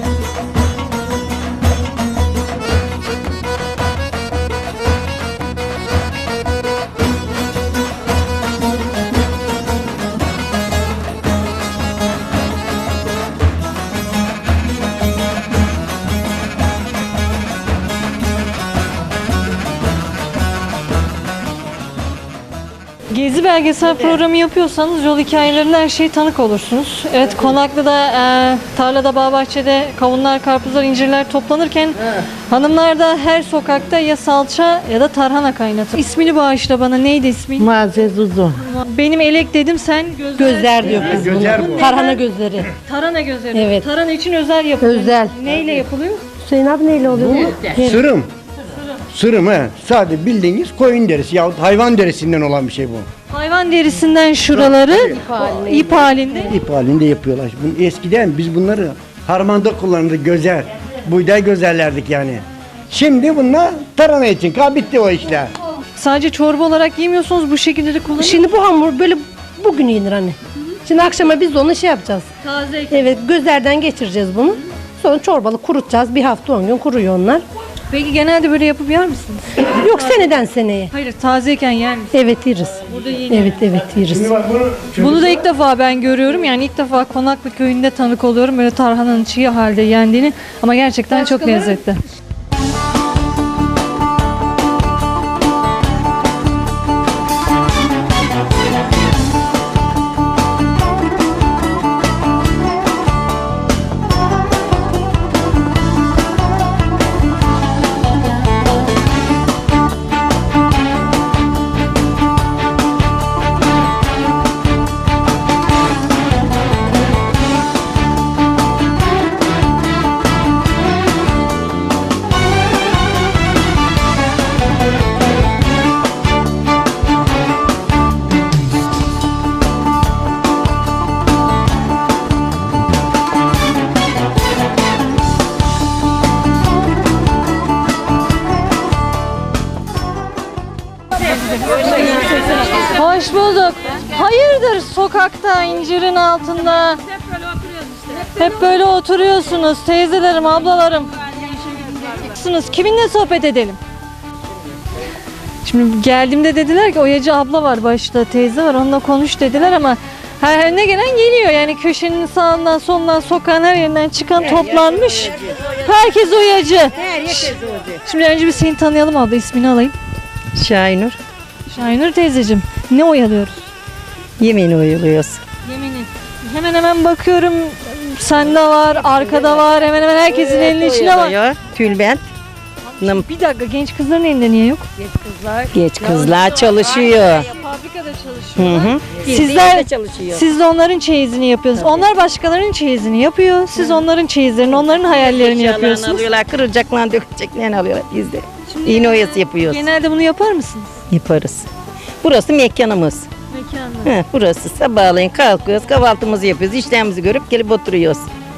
Belgesel programı yapıyorsanız yol hikayelerine her şeyi tanık olursunuz. Evet Konaklı'da, e, tarlada, bağ bahçede kavunlar, karpuzlar, incirler toplanırken hanımlar da her sokakta ya salça ya da tarhana kaynatır. İsmini bağışla bana. Neydi ismi? Muazzez Uzun. Benim elek dedim sen gözler. Gözler diyor kız bunu. Tarhana gözleri. Tarhana gözleri. Evet. Tarhana için özel yapılıyor. Özel. Neyle yapılıyor? Hüseyin abi neyle oluyor? bu? Sırım. Sırım he. Sadece bildiğiniz koyun derisi yahut hayvan derisinden olan bir şey bu. Hayvan derisinden şuraları o ip halinde. İp halinde yapıyorlar. Bunu eskiden biz bunları harmanda kullanırdık gözer. Buğday gözerlerdik yani. Şimdi bunlar tarhana için. Ka bitti o işler. Sadece çorba olarak yemiyorsunuz bu şekilde de kullanıyor. Şimdi bu hamur böyle bugün yenir anne. Şimdi akşama biz de onu şey yapacağız. Taze Evet gözlerden geçireceğiz bunu. Sonra çorbalı kurutacağız. Bir hafta on gün kuruyor onlar. Peki genelde böyle yapıp yer misiniz? Yok seneden seneye. Hayır tazeyken yer misiniz? Evet yeriz. Burada yeni. Evet evet yeriz. Bunu da ilk defa ben görüyorum. Yani ilk defa Konaklı köyünde tanık oluyorum böyle tarhananın çiğ halde yendiğini. Ama gerçekten çok lezzetli. Sokakta incirin altında? Hep böyle oturuyorsunuz teyzelerim, ablalarım. Kiminle sohbet edelim? Şimdi geldiğimde dediler ki Oyacı abla var başta, teyze var onunla konuş dediler ama her her ne gelen geliyor yani köşenin sağından solundan sokağın her yerinden çıkan toplanmış. Herkes oyacı. Şimdi önce bir seni tanıyalım abla ismini alayım. Şahinur. Şahinur teyzeciğim ne oyalıyoruz? Yemeğini oyuluyoruz. Yemini. Hemen hemen bakıyorum sende var, arkada var, hemen hemen herkesin elinin içinde var. Oyuluyor. Tülbent. Bir dakika genç kızların elinde niye yok? Geç kızlar çalışıyor. Fabrikada Hı çalışıyorlar. hı. Sizler çalışıyor. siz de onların çeyizini yapıyorsunuz. Onlar başkalarının çeyizini yapıyor. Siz onların çeyizlerini, onların hayallerini Eşyalarını yapıyorsunuz. alıyorlar, kıracaklarını dökeceklerini alıyorlar biz de. İğne oyası yapıyoruz. Genelde bunu yapar mısınız? Yaparız. Burası mekanımız. Burası sabahleyin kalkıyoruz, kahvaltımızı yapıyoruz, işlerimizi görüp gelip oturuyoruz.